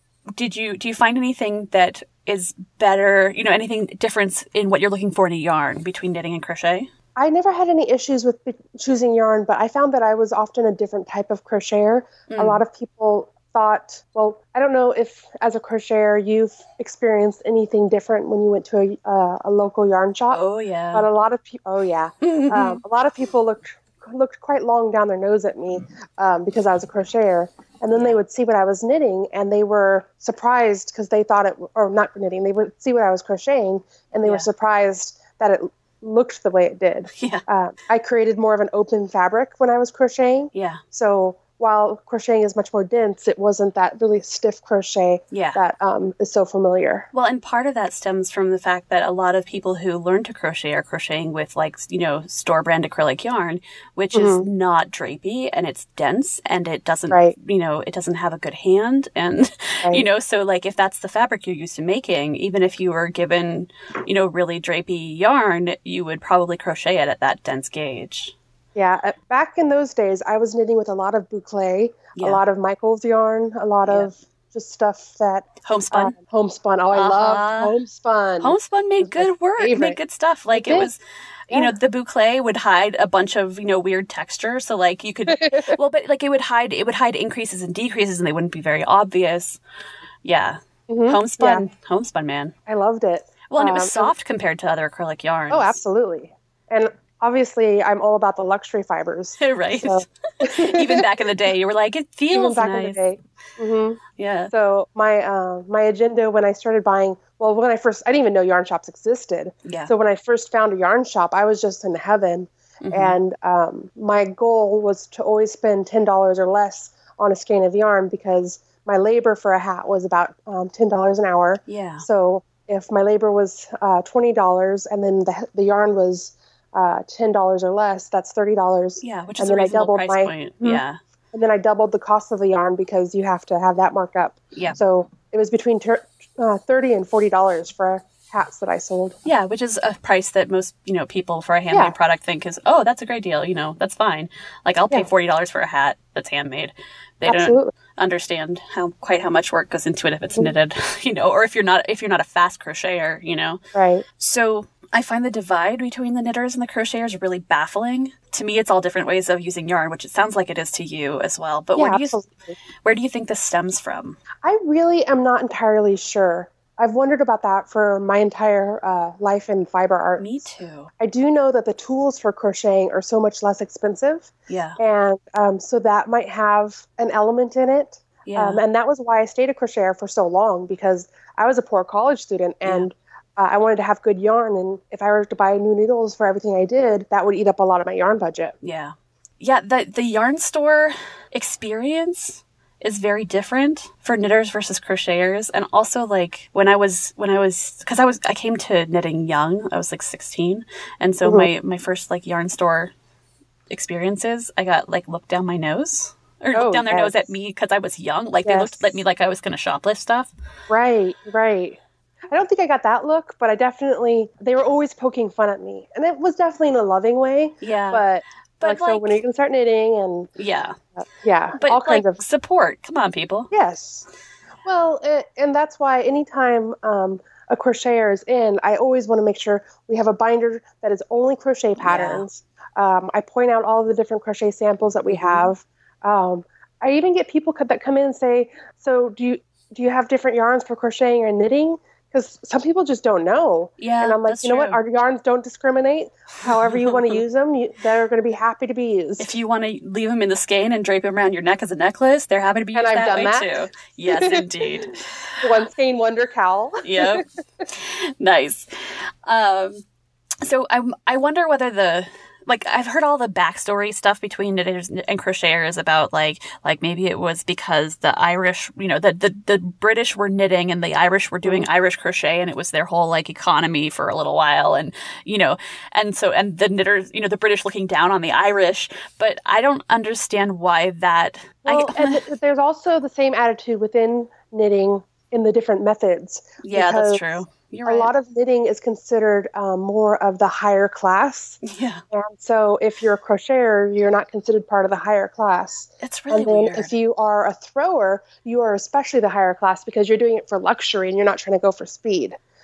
did you do you find anything that is better? You know anything difference in what you're looking for in a yarn between knitting and crochet? I never had any issues with p- choosing yarn, but I found that I was often a different type of crocheter. A Hmm. lot of people thought, well, I don't know if as a crocheter you've experienced anything different when you went to a, uh, a local yarn shop, Oh yeah. but a lot of people, oh yeah, um, Mm-hmm. a lot of people looked looked quite long down their nose at me um, because I was a crocheter. And then they would see what I was knitting, and they were surprised because they thought it, or not knitting, they would see what I was crocheting, and they Yeah. were surprised that it looked the way it did. yeah. Um, I created more of an open fabric when I was crocheting, Yeah. so while crocheting is much more dense, it wasn't that really stiff crochet Yeah. that um, is so familiar. Well, and part of that stems from the fact that a lot of people who learn to crochet are crocheting with, like, you know, store brand acrylic yarn, which is not drapey and it's dense and it doesn't, Mm-hmm. Right. you know, it doesn't have a good hand. And, you Right. know, so like if that's the fabric you're used to making, even if you were given, you know, really drapey yarn, you would probably crochet it at that dense gauge. Yeah, uh, back in those days, I was knitting with a lot of boucle, Yeah. a lot of Michael's yarn, a lot Yeah. of just stuff that Homespun. um, homespun. Oh, I Uh-huh. loved homespun. Homespun made was my good work, favorite. made good stuff. Like it did. was, you know, Yeah. the boucle would hide a bunch of you know weird texture. So like you could, well, but like it would hide it would hide increases and decreases, and they wouldn't be very obvious. Yeah, Mhm. homespun, homespun man. I loved it. Well, and it was Um, soft compared to other acrylic yarns. Oh, absolutely. And obviously, I'm all about the luxury fibers. right. So- Even back in the day, you were like, it Even feels back nice. in the day. hmm Yeah. So my uh, my agenda when I started buying, well, when I first, I didn't even know yarn shops existed. Yeah. So when I first found a yarn shop, I was just in heaven. Mhm. And um, my goal was to always spend ten dollars or less on a skein of yarn because my labor for a hat was about um, ten dollars an hour. yeah. So if my labor was uh, twenty dollars and then the the yarn was uh, ten dollars or less, that's thirty dollars. Yeah, which and is a then I reasonable doubled price my- point. Mhm. Yeah. And then I doubled the cost of the yarn because you have to have that markup. Yeah. So it was between ter- uh, thirty and forty dollars for hats that I sold. Yeah, which is a price that most you know people for a handmade Yeah. product think is oh that's a great deal you know that's fine like I'll pay Yeah. forty dollars for a hat that's handmade. They don't Absolutely. understand how quite how much work goes into it if Mm-hmm. it's knitted you know or if you're not if you're not a fast crocheter you know Right. so I find the divide between the knitters and the crocheters really baffling. To me, it's all different ways of using yarn, which it sounds like it is to you as well. But where yeah. do you Absolutely. where do you think this stems from? I really am not entirely sure. I've wondered about that for my entire uh, life in fiber art. Me too. I do know that the tools for crocheting are so much less expensive, Yeah, and um, so that might have an element in it. yeah, Um, and that was why I stayed a crocheter for so long because I was a poor college student and uh, I wanted to have good yarn. And if I were to buy new needles for everything I did, that would eat up a lot of my yarn budget. yeah, yeah. The the yarn store experience is very different for knitters versus crocheters, and also like when I was when I was because I was I came to knitting young. I was like sixteen, and so my Mm-hmm. my first like yarn store experiences, I got like looked down my nose or Oh, looked down their nose yes. at me because I was young. Like they looked Yes. at me like I was going to shoplift stuff. Right, right. I don't think I got that look, but I definitely, they were always poking fun at me. And it was definitely in a loving way. Yeah, But, like, so when are you going to start knitting? And yeah, uh, yeah, but all like kinds of support. Come on, people. Yes. Well, a- and that's why anytime um, a crocheter is in, I always want to make sure we have a binder that is only crochet patterns. Um, I point out all the different crochet samples that we Mhm. have. Um, I even get people co- that come in and say, "So do you do you have different yarns for crocheting or knitting?" Because some people just don't know. Yeah, and I'm like, that's you know what? true. Our yarns don't discriminate. However you want to use them, you, they're going to be happy to be used. if you want to leave them in the skein and drape them around your neck as a necklace, they're happy to be And used I've that done way that. too. Yes, indeed. One skein wonder cowl. yep. nice. Um, so I I wonder whether the like I've heard all the backstory stuff between knitters and crocheters about like like maybe it was because the Irish you know the the, the British were knitting and the Irish were Mm-hmm. doing Irish crochet and it was their whole like economy for a little while and you know and so and the knitters you know the British looking down on the Irish but I don't understand why that Well, I, and th- there's also the same attitude within knitting in the different methods. yeah that's because true you're A right lot of knitting is considered um, more of the higher class, yeah and so if you're a crocheter, you're not considered part of the higher class. it's really and then weird if you are a thrower, you are especially the higher class because you're doing it for luxury and you're not trying to go for speed.